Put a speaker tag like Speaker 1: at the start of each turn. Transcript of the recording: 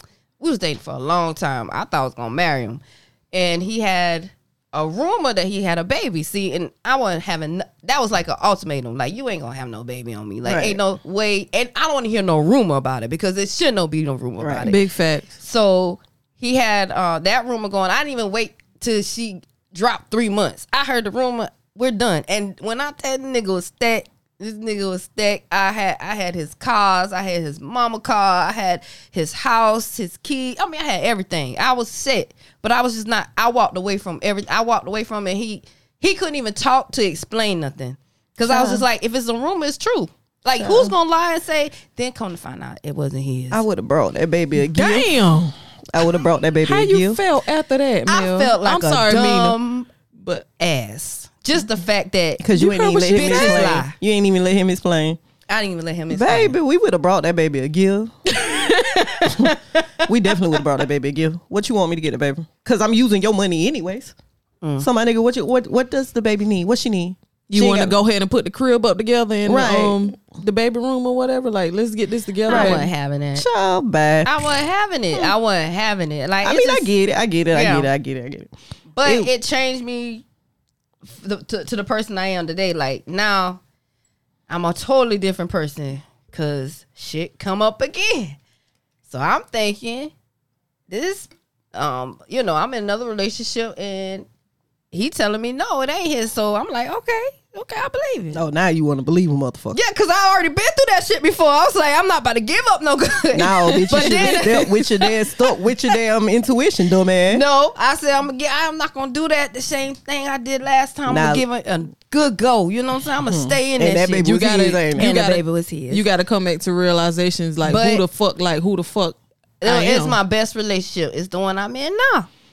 Speaker 1: we was dating for a long time. I thought I was gonna marry him, and he had a rumor that he had a baby. See, and I wasn't having. no- That was like an ultimatum. Like you ain't gonna have no baby on me. Like
Speaker 2: Right.
Speaker 1: ain't no way. And I don't want to hear no rumor about it because it should not be no rumor
Speaker 2: Right.
Speaker 1: about it.
Speaker 3: Big facts.
Speaker 1: So he had uh, that rumor going. I didn't even wait till she dropped three months. I heard the rumor. We're done. And when I tell the nigga was stacked, this nigga was stacked. I had I had his cars. I had his mama car. I had his house, his key. I mean, I had everything. I was set, but I was just not. I walked away from every. I walked away from it. He he couldn't even talk to explain nothing because I was just like, if it's a rumor, it's true. Like, who's gonna lie and say? Then come to find out, it wasn't his.
Speaker 2: i would have brought that baby a gift
Speaker 3: Damn.
Speaker 2: i would have brought that baby
Speaker 3: How
Speaker 2: a
Speaker 3: you
Speaker 2: gift
Speaker 3: felt after that, Mel?
Speaker 1: I felt like
Speaker 3: I'm sorry, Mina.
Speaker 1: dumb
Speaker 3: But
Speaker 1: ass. Just the fact that
Speaker 2: because you,
Speaker 3: You
Speaker 2: ain't
Speaker 3: heard
Speaker 2: even
Speaker 3: what
Speaker 2: let
Speaker 3: she
Speaker 2: him
Speaker 1: said.
Speaker 2: explain
Speaker 1: Lie.
Speaker 2: you ain't even let him explain
Speaker 1: I didn't even let him. explain.
Speaker 2: Baby, we would have brought that baby a gift. we definitely would have brought that baby a gift. What you want me to get a baby? Because I'm using your money anyways.
Speaker 1: Mm.
Speaker 2: So my nigga, what you what what does the baby need? What she need?
Speaker 3: you want to go ahead and put the crib up together and
Speaker 2: Right.
Speaker 3: the, um the baby room or whatever? Like, let's get this together.
Speaker 1: I
Speaker 3: baby.
Speaker 1: wasn't having it.
Speaker 2: Child back. I,
Speaker 1: I wasn't having it. I wasn't having it. Like it's
Speaker 2: mean,
Speaker 1: just-
Speaker 2: I get it. I get it.
Speaker 1: Yeah.
Speaker 2: I get it. I get it. I get it.
Speaker 1: but
Speaker 2: Ew.
Speaker 1: it changed me f- the, to, to the person I am today. Like now, I'm a totally different person because shit come up again. So I'm thinking this, um, you know, I'm in another relationship and he telling me no, it ain't his. So I'm like, okay, okay, I believe it.
Speaker 2: Oh, now you want to believe a motherfucker?
Speaker 1: Yeah, because I already been through that shit before. I was like, I'm not about to give up no good.
Speaker 2: No, bitch, you
Speaker 1: But
Speaker 2: should have
Speaker 1: then-
Speaker 2: stuck with your damn stuck with your damn intuition, dumbass.
Speaker 1: No, I said I'm gonna get. I'm not gonna do that. The same thing I did last time.
Speaker 2: Nah.
Speaker 1: I'm gonna give it a good go. You know what I'm saying? I'm gonna stay in
Speaker 2: And
Speaker 1: that,
Speaker 2: Hmm. that
Speaker 1: shit.
Speaker 2: baby
Speaker 3: You
Speaker 2: was
Speaker 3: gotta,
Speaker 2: his, ain't it?
Speaker 3: you
Speaker 1: And the
Speaker 3: gotta,
Speaker 1: baby was his.
Speaker 3: You gotta come back to realizations like
Speaker 1: But-
Speaker 3: who the fuck, like who the fuck.
Speaker 1: It-
Speaker 3: I
Speaker 1: it's
Speaker 3: am.
Speaker 1: my best relationship. It's the one I'm in now.